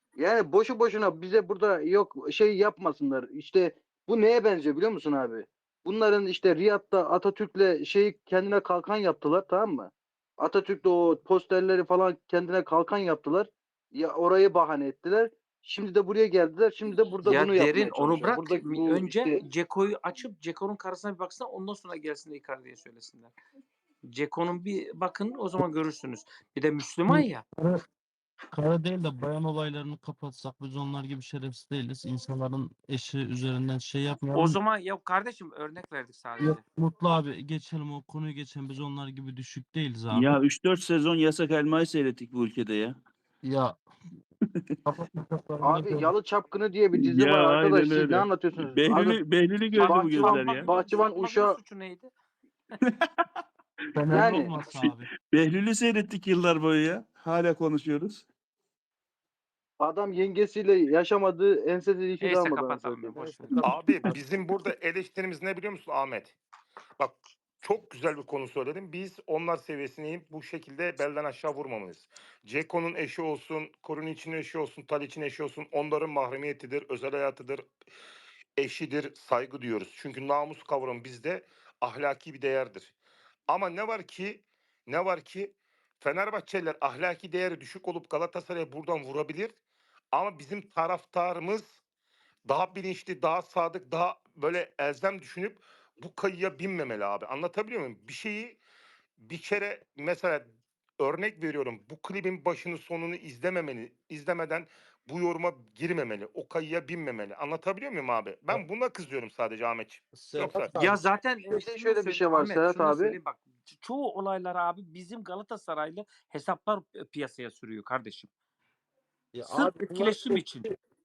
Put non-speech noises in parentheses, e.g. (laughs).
yani boşu boşuna bize burada yok şey yapmasınlar. İşte bu neye benziyor biliyor musun abi? Bunların işte Riyad'da Atatürk'le şey kendine kalkan yaptılar tamam mı? Atatürk'le o posterleri falan kendine kalkan yaptılar. Ya orayı bahane ettiler. Şimdi de buraya geldiler. Şimdi de burada ya bunu yapmaya derin onu bırak. Buradaki mi- bu önce işte- Ceko'yu açıp Ceko'nun karşısına bir baksana ondan sonra gelsin de Icardi'ye söylesinler. Ceko'nun bir bakın o zaman görürsünüz. Bir de Müslüman ya. Kara, kara değil de bayan olaylarını kapatsak biz onlar gibi şerefsiz değiliz. İnsanların eşi üzerinden şey yapmayalım. O zaman ya kardeşim örnek verdik sadece. Yok, Mutlu abi geçelim o konuyu geçelim. Biz onlar gibi düşük değiliz abi. ya 3-4 sezon yasak elmayı seyrettik bu ülkede ya. Ya. (laughs) Abi. Yalı Çapkını diye bir dizi Ya, var arkadaş. aynen Siz öyle. ne anlatıyorsunuz? Abi, Behlül'ü, Behlül'ü gördü bu Bahçıvan- gözler ya. Bahçıvan uşağı- suçu neydi? (laughs) Fenerli yani- olmasa abi. Behlül'ü seyrettik yıllar boyu ya. Hala konuşuyoruz. adam yengesiyle yaşamadığı ensede ilişki Neyse kalmadı. kapatalım anasını ya, boş satayım. ver. Abi bizim burada eleştirimiz ne biliyor musun Ahmet? Bak çok güzel bir konu söyledim. Biz onlar seviyesine inip bu şekilde belden aşağı vurmamalıyız. Ceko'nun eşi olsun, Korunic'in eşi olsun, Tadiç'in eşi olsun onların mahremiyetidir, özel hayatıdır, eşidir, saygı diyoruz. Çünkü namus kavramı bizde ahlaki bir değerdir. Ama ne var ki, ne var ki Fenerbahçeliler ahlaki değeri düşük olup Galatasaray'a buradan vurabilir. Ama bizim taraftarımız daha bilinçli, daha sadık, daha böyle elzem düşünüp bu kayıya binmemeli abi. Anlatabiliyor muyum? Bir şeyi bir kere mesela örnek veriyorum. Bu klibin başını sonunu izlememeli, izlemeden bu yoruma girmemeli. O kayıya binmemeli. Anlatabiliyor muyum abi? Ben buna kızıyorum sadece Ahmetciğim. Yoksa Ya zaten şunu şöyle bir şey var Ahmet, Serhat abi. bak. ço- Çoğu olaylar abi bizim Galatasaraylı hesaplar e, piyasaya sürüyor kardeşim. Ya Sırf abi bunlar- etkileşim için.